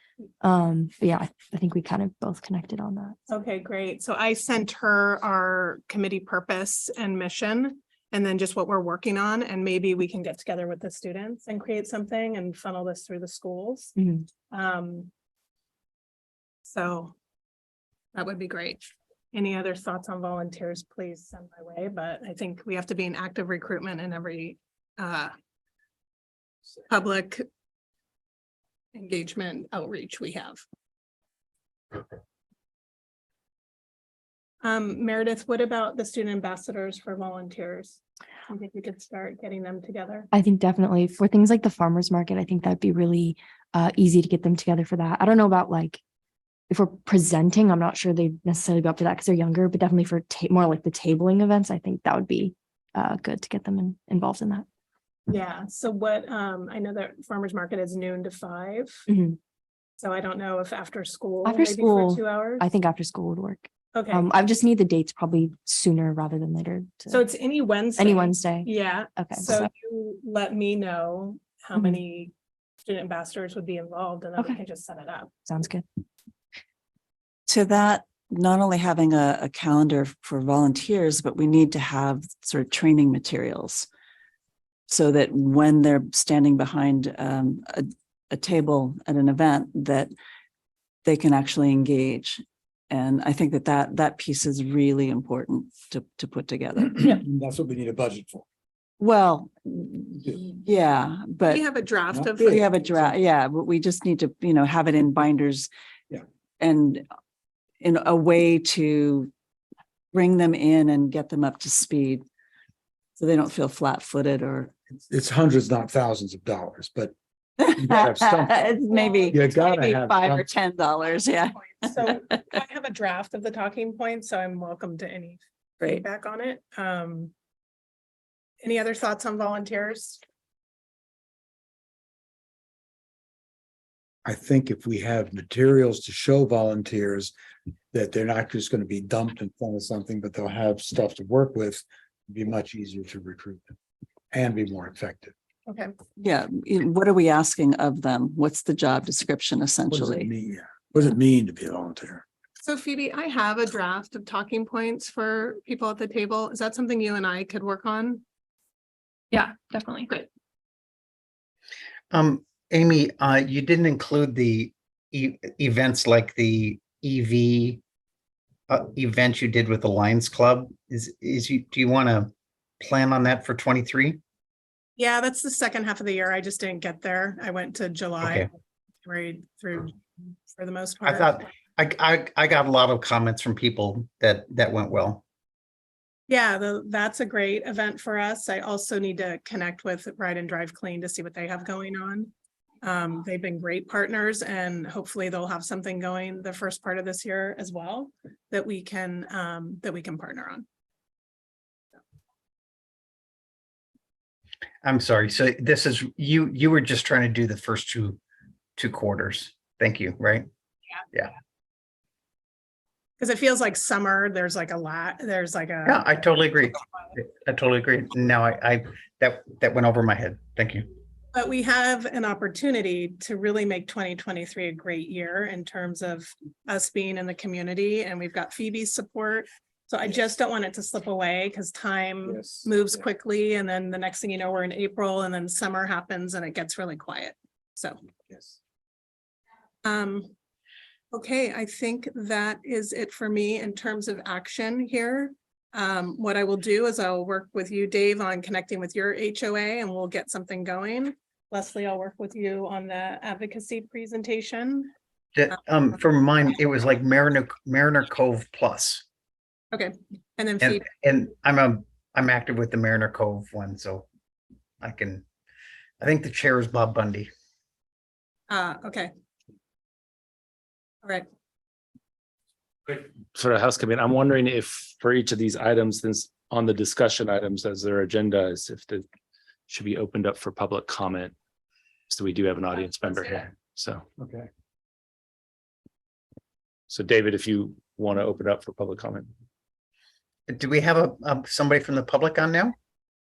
Um, but yeah, I- I think we kind of both connected on that. Okay, great. So I sent her our committee purpose and mission and then just what we're working on and maybe we can get together with the students and create something and funnel this through the schools. Mhm. Um. So. That would be great. Any other thoughts on volunteers, please send my way, but I think we have to be in active recruitment in every uh. Public. Engagement outreach we have. Um, Meredith, what about the student ambassadors for volunteers? Do you think we could start getting them together? I think definitely for things like the farmer's market, I think that'd be really uh easy to get them together for that. I don't know about like. If we're presenting, I'm not sure they'd necessarily be up to that because they're younger, but definitely for ta- more like the tabling events, I think that would be uh good to get them in- involved in that. Yeah, so what, um, I know that farmer's market is noon to five, Mhm. so I don't know if after school. After maybe for school, Two hours? I think after school would work. Okay, Um, I just need the dates probably sooner rather than later. to- so it's any Wednesday. Any Wednesday. Yeah, Okay. so you let me know how Mhm. many student ambassadors would be involved and then we Okay. can just set it up. Sounds good. to that, not only having a, a calendar for volunteers, but we need to have sort of training materials. So that when they're standing behind um, a, a table at an event, that they can actually engage. And I think that that, that piece is really important to, to put together. And That's what we need a budget for. Well, yeah, but We have a draft Not of. big. we have a draft, yeah, but we just need to, you know, have it in binders. Yeah. And in a way to bring them in and get them up to speed. So they don't feel flat footed or. It's- It's hundreds, not thousands of dollars, but you gotta have something. It's Maybe, You gotta maybe have five or something. ten dollars, yeah, So I have a draft of the talking points, so I'm welcome to any great. feedback on it. Um. Any other thoughts on volunteers? I think if we have materials to show volunteers that they're not just gonna be dumped in front of something, but they'll have stuff to work with, it'd be much easier to recruit them and be more effective. Okay, Yeah, you- what are we asking of them? What's the job description What does it essentially? mean? Yeah. What does it mean to be a volunteer? so Phoebe, I have a draft of talking points for people at the table. Is that something you and I could work on? Yeah, definitely. Um, Amy, uh, you didn't include the e- events like the EV uh, event you did with the Lions Club. Is, is you, do you want to plan on that for twenty-three? Yeah, that's the second half of the year. I just didn't get there. I went to July. Okay. Right through for the most I part. thought- I, I, I got a lot of comments from people that, that went well. Yeah, the, that's a great event for us. I also need to connect with Ride and Drive Clean to see what they have going on. Um, they've been great partners and hopefully they'll have something going the first part of this year as well that we can, um, that we can partner on. I'm sorry. So this is, you, you were just trying to do the first two, two quarters. Thank you, right? Cause it feels like summer, there's like a lot, there's like a. Yeah, I totally agree. I totally agree. Now I, I, that, that went over my head. Thank you. But we have an opportunity to really make twenty twenty-three a great year in terms of us being in the community and we've got Phoebe's support. So I just don't want it to slip away because time Yes. moves quickly and then the next thing you know, we're in April and then summer happens and it gets really quiet. So, Yes. um, okay, I think that is it for me in terms of action here. Um, what I will do is I'll work with you, Dave, on connecting with your HOA and we'll get something going. Leslie, I'll work with you on the advocacy presentation. That, um, for mine, it was like Mariner, Mariner Cove Plus. And then And, Phoebe, and I'm a, I'm active with the Mariner Cove one, so I can, I think the chair is Bob Bundy. uh, okay. All right, sort of house committee, I'm wondering if for each of these items, since on the discussion items as their agendas, if they should be opened up for public comment. So we do have an audience member here, so. Okay. So David, if you want to open up for public comment, Do we have a, um, somebody from the public on now?